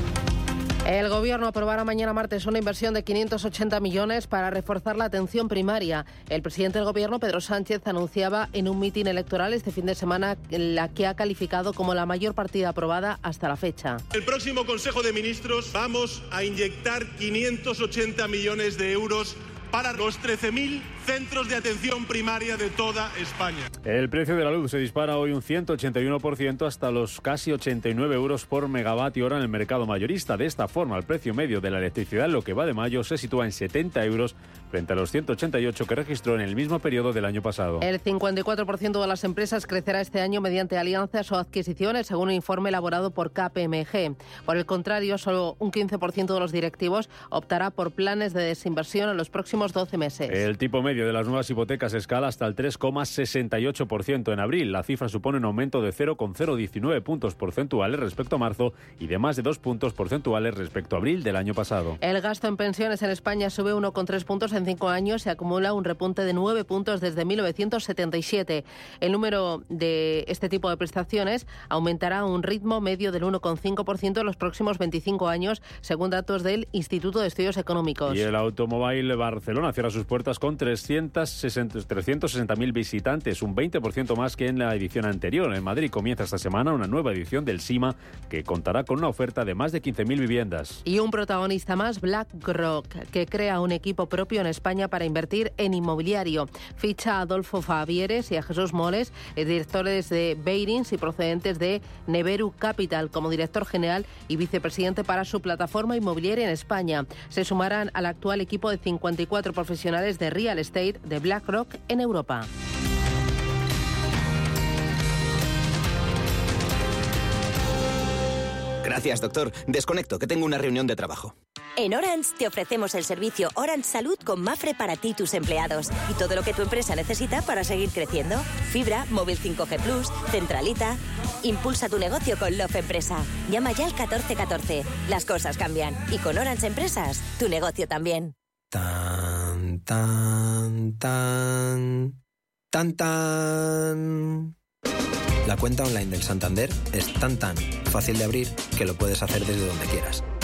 El Gobierno aprobará mañana martes una inversión de 580 millones para reforzar la atención primaria. El presidente del Gobierno, Pedro Sánchez, anunciaba en un mitin electoral este fin de semana la que ha calificado como la mayor partida aprobada hasta la fecha. El próximo Consejo de Ministros vamos a inyectar 580 millones de euros para los 13.000 centros de atención primaria de toda España. El precio de la luz se dispara hoy un 181% hasta los casi 89 euros por megavatio hora en el mercado mayorista. De esta forma, el precio medio de la electricidad en lo que va de mayo se sitúa en 70 euros frente a los 188 que registró en el mismo periodo del año pasado. El 54% de las empresas crecerá este año mediante alianzas o adquisiciones, según un informe elaborado por KPMG. Por el contrario, solo un 15% de los directivos optará por planes de desinversión en los próximos 12 meses. El tipo medio de las nuevas hipotecas escala hasta el 3,68% en abril. La cifra supone un aumento de 0,019 puntos porcentuales respecto a marzo y de más de 2 puntos porcentuales respecto a abril del año pasado. El gasto en pensiones en España sube 1,3 puntos en cinco años y acumula un repunte de 9 puntos desde 1977. El número de este tipo de prestaciones aumentará a un ritmo medio del 1,5% en los próximos 25 años, según datos del Instituto de Estudios Económicos. Y el Automóvil Barcelona cierra sus puertas con 360.000 visitantes, un 20% más que en la edición anterior. En Madrid comienza esta semana una nueva edición del SIMA que contará con una oferta de más de 15.000 viviendas. Y un protagonista más, BlackRock, que crea un equipo propio en España para invertir en inmobiliario. Ficha a Adolfo Fabieres y a Jesús Moles, eh, directores de Beirins y procedentes de Neveru Capital, como director general y vicepresidente para su plataforma inmobiliaria en España. Se sumarán al actual equipo de 54 profesionales de real estate de BlackRock en Europa. Gracias, doctor. Desconecto, que tengo una reunión de trabajo. En Orange te ofrecemos el servicio Orange Salud con Mafre para ti y tus empleados. Y todo lo que tu empresa necesita para seguir creciendo. Fibra, móvil 5G Plus, centralita. Impulsa tu negocio con Love Empresa. Llama ya al 1414. Las cosas cambian. Y con Orange Empresas, tu negocio también. Tan, tan, tan. Tan, tan. La cuenta online del Santander es tan tan fácil de abrir que lo puedes hacer desde donde quieras.